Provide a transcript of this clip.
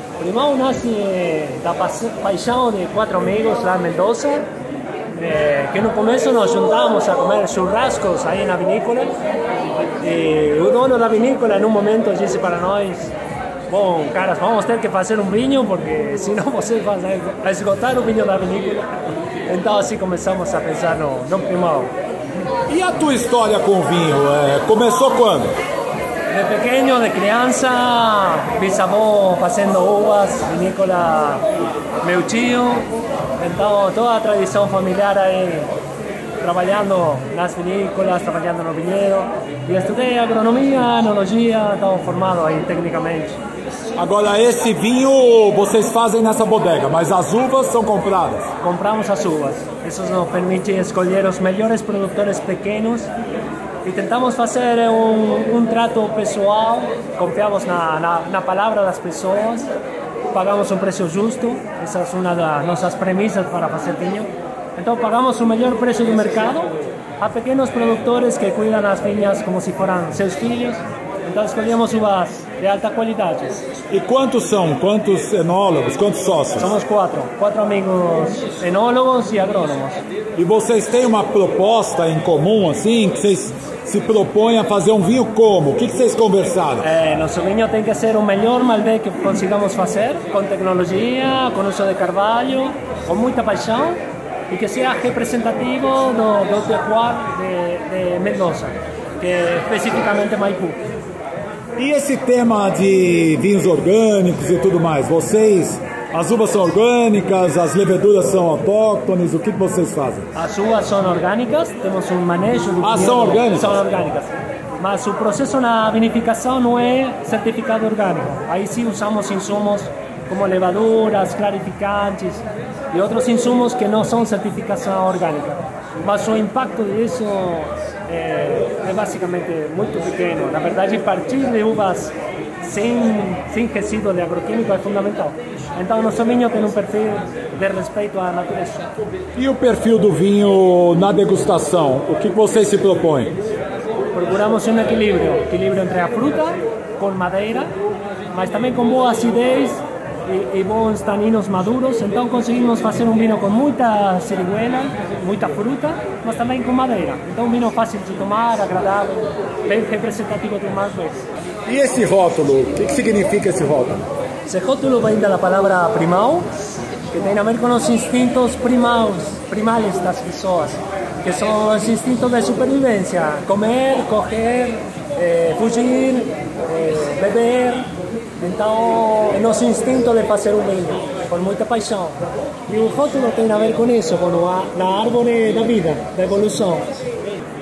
Primal nasce da paixão de quatro amigos lá em Mendoza, eh, que no começo nos juntávamos a comer churrascos aí na vinícola. E o dono da vinícola, em um momento, disse para nós: Bom, caras, vamos ter que fazer um vinho, porque senão vocês vão esgotar o vinho da vinícola. Então, assim começamos a pensar no, no Primal. E a tua história com o vinho? Começou quando? De pequeño, de criança, bisavô fazendo uvas, vinícola meu tio. Então, toda a tradição familiar aí, trabalhando nas vinícolas, trabalhando no vinhedo. E estudei agronomia, enologia, então formado aí tecnicamente. Agora, esse vinho vocês fazem nessa bodega, mas as uvas são compradas? Compramos as uvas. Isso nos permite escolher os melhores produtores pequenos e tentamos fazer um, um trato pessoal, confiamos na, na, na, palavra das pessoas, pagamos um preço justo, essa é uma das nossas premissas para fazer vinho. Então pagamos o melhor preço do mercado a pequenos produtores que cuidam as vinhas como se fossem seus filhos. Então escolhemos uvas de alta qualidade. E quantos são? Quantos enólogos? Quantos sócios? Somos quatro. Quatro amigos enólogos e agrônomos. E vocês têm uma proposta em comum, assim, que vocês se propõem a fazer um vinho como? O que, que vocês conversaram? É, nosso vinho tem que ser o melhor Malbec que consigamos fazer, com tecnologia, com uso de carvalho, com muita paixão e que seja representativo do, do terroir de, de Mendoza, que é especificamente Maipú. E esse tema de vinhos orgânicos e tudo mais, vocês as uvas são orgânicas, as leveduras são autóctones, o que, vocês fazem? As uvas são orgânicas, temos um manejo do Ah, são orgânicas? São orgânicas. Mas o processo na vinificação não é certificado orgânico. Aí sim usamos insumos como levaduras, clarificantes e outros insumos que não são certificação orgânica. Mas o impacto disso é, é basicamente muito pequeno. Na verdade, partir de uvas sem, sem resíduo de agroquímico é fundamental. Então, nosso vinho tem um perfil de respeito à natureza. E o perfil do vinho na degustação? O que vocês se propõem? Procuramos um equilíbrio, equilíbrio entre a fruta com madeira, mas também com boa acidez e, e, bons taninos maduros. Então conseguimos fazer um vinho com muita siriguela, muita fruta, mas também com madeira. Então um vinho fácil de tomar, agradável, bem representativo do Malbec. E esse rótulo, o que, que significa esse rótulo? Esse rótulo vem da palavra primal, que tem a ver com os instintos primaus, primales das pessoas, que são os instintos de supervivência, comer, correr, eh, fugir, eh, beber. Então, é nosso instinto de fazer um vinho, com muita paixão. E o rótulo tem a ver com isso, com a, na árvore da vida, da evolução.